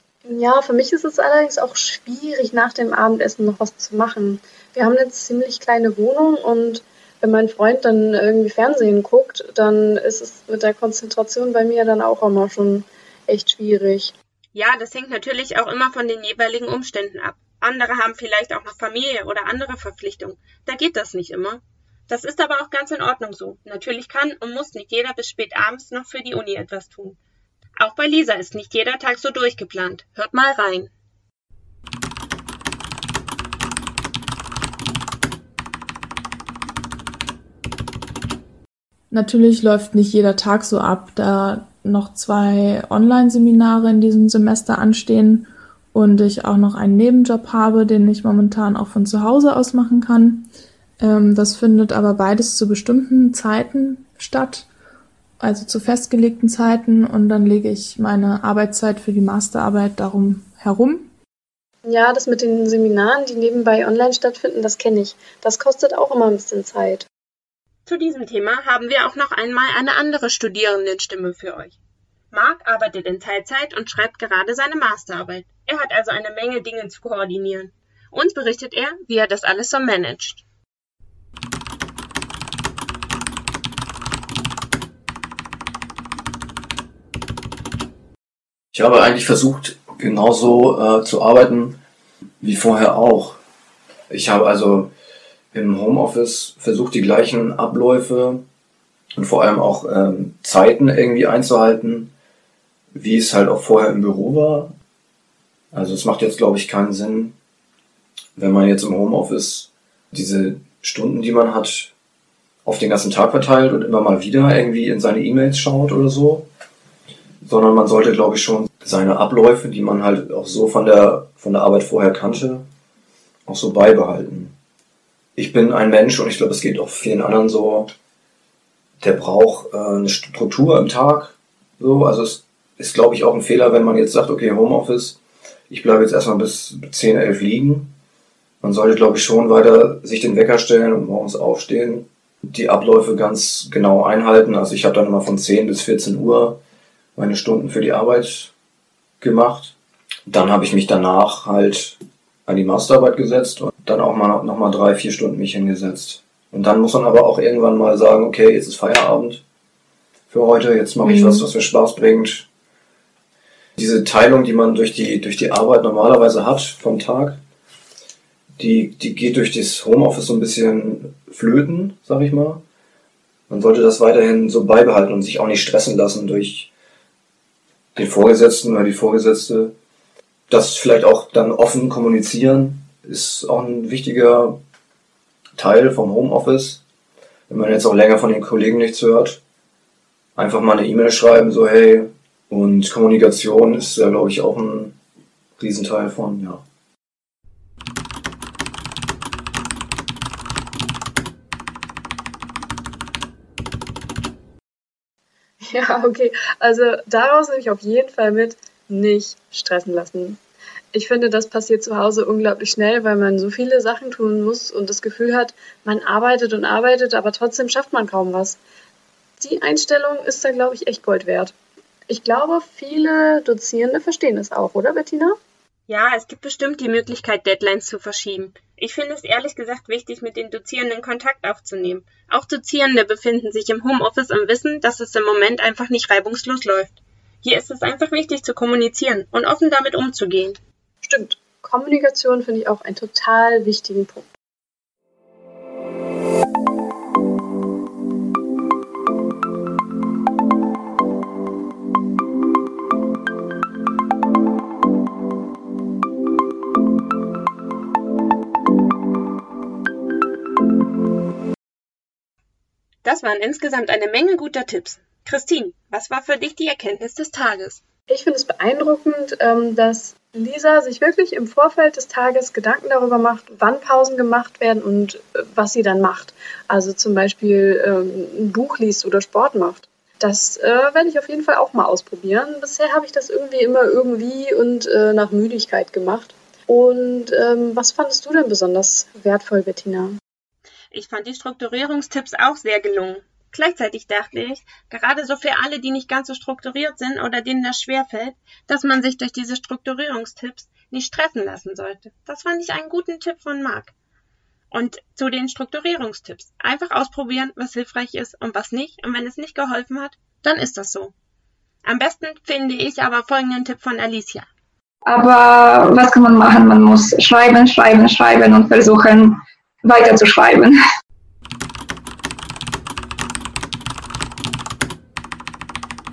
Ja, für mich ist es allerdings auch schwierig, nach dem Abendessen noch was zu machen. Wir haben eine ziemlich kleine Wohnung und wenn mein Freund dann irgendwie Fernsehen guckt, dann ist es mit der Konzentration bei mir dann auch immer schon echt schwierig. Ja, das hängt natürlich auch immer von den jeweiligen Umständen ab. Andere haben vielleicht auch noch Familie oder andere Verpflichtungen. Da geht das nicht immer. Das ist aber auch ganz in Ordnung so. Natürlich kann und muss nicht jeder bis spät abends noch für die Uni etwas tun. Auch bei Lisa ist nicht jeder Tag so durchgeplant. Hört mal rein. Natürlich läuft nicht jeder Tag so ab, da noch zwei Online-Seminare in diesem Semester anstehen und ich auch noch einen Nebenjob habe, den ich momentan auch von zu Hause aus machen kann. Ähm, das findet aber beides zu bestimmten Zeiten statt, also zu festgelegten Zeiten und dann lege ich meine Arbeitszeit für die Masterarbeit darum herum. Ja, das mit den Seminaren, die nebenbei online stattfinden, das kenne ich. Das kostet auch immer ein bisschen Zeit. Zu diesem Thema haben wir auch noch einmal eine andere Studierendenstimme für euch. Marc arbeitet in Teilzeit und schreibt gerade seine Masterarbeit. Er hat also eine Menge Dinge zu koordinieren. Uns berichtet er, wie er das alles so managt. Ich habe eigentlich versucht, genauso äh, zu arbeiten wie vorher auch. Ich habe also im Homeoffice versucht, die gleichen Abläufe und vor allem auch ähm, Zeiten irgendwie einzuhalten, wie es halt auch vorher im Büro war. Also es macht jetzt, glaube ich, keinen Sinn, wenn man jetzt im Homeoffice diese Stunden, die man hat, auf den ganzen Tag verteilt und immer mal wieder irgendwie in seine E-Mails schaut oder so, sondern man sollte, glaube ich, schon seine Abläufe, die man halt auch so von der, von der Arbeit vorher kannte, auch so beibehalten ich bin ein Mensch und ich glaube, es geht auch vielen anderen so, der braucht äh, eine Struktur im Tag. So, also es ist, glaube ich, auch ein Fehler, wenn man jetzt sagt, okay, Homeoffice, ich bleibe jetzt erstmal bis 10, 11 liegen. Man sollte, glaube ich, schon weiter sich den Wecker stellen und morgens aufstehen, die Abläufe ganz genau einhalten. Also ich habe dann immer von 10 bis 14 Uhr meine Stunden für die Arbeit gemacht. Dann habe ich mich danach halt an die Masterarbeit gesetzt und dann auch mal noch mal drei, vier Stunden mich hingesetzt. Und dann muss man aber auch irgendwann mal sagen, okay, jetzt ist Feierabend für heute, jetzt mache ich mhm. was, was mir Spaß bringt. Diese Teilung, die man durch die, durch die Arbeit normalerweise hat vom Tag, die, die geht durch das Homeoffice so ein bisschen flöten, sag ich mal. Man sollte das weiterhin so beibehalten und sich auch nicht stressen lassen durch den Vorgesetzten oder die Vorgesetzte, das vielleicht auch dann offen kommunizieren ist auch ein wichtiger Teil vom Homeoffice. Wenn man jetzt auch länger von den Kollegen nichts hört, einfach mal eine E-Mail schreiben, so hey, und Kommunikation ist ja, glaube ich, auch ein Riesenteil von, ja. Ja, okay. Also daraus nehme ich auf jeden Fall mit, nicht stressen lassen. Ich finde, das passiert zu Hause unglaublich schnell, weil man so viele Sachen tun muss und das Gefühl hat, man arbeitet und arbeitet, aber trotzdem schafft man kaum was. Die Einstellung ist da, glaube ich, echt Gold wert. Ich glaube, viele Dozierende verstehen es auch, oder Bettina? Ja, es gibt bestimmt die Möglichkeit, Deadlines zu verschieben. Ich finde es ehrlich gesagt wichtig, mit den Dozierenden Kontakt aufzunehmen. Auch Dozierende befinden sich im Homeoffice im Wissen, dass es im Moment einfach nicht reibungslos läuft. Hier ist es einfach wichtig zu kommunizieren und offen damit umzugehen. Stimmt. Kommunikation finde ich auch einen total wichtigen Punkt. Das waren insgesamt eine Menge guter Tipps. Christine, was war für dich die Erkenntnis des Tages? Ich finde es beeindruckend, ähm, dass Lisa sich wirklich im Vorfeld des Tages Gedanken darüber macht, wann Pausen gemacht werden und äh, was sie dann macht. Also zum Beispiel ähm, ein Buch liest oder Sport macht. Das äh, werde ich auf jeden Fall auch mal ausprobieren. Bisher habe ich das irgendwie immer irgendwie und äh, nach Müdigkeit gemacht. Und ähm, was fandest du denn besonders wertvoll, Bettina? Ich fand die Strukturierungstipps auch sehr gelungen. Gleichzeitig dachte ich, gerade so für alle, die nicht ganz so strukturiert sind oder denen das schwerfällt, dass man sich durch diese Strukturierungstipps nicht stressen lassen sollte. Das fand ich einen guten Tipp von Marc. Und zu den Strukturierungstipps. Einfach ausprobieren, was hilfreich ist und was nicht. Und wenn es nicht geholfen hat, dann ist das so. Am besten finde ich aber folgenden Tipp von Alicia. Aber was kann man machen? Man muss schreiben, schreiben, schreiben und versuchen, weiterzuschreiben.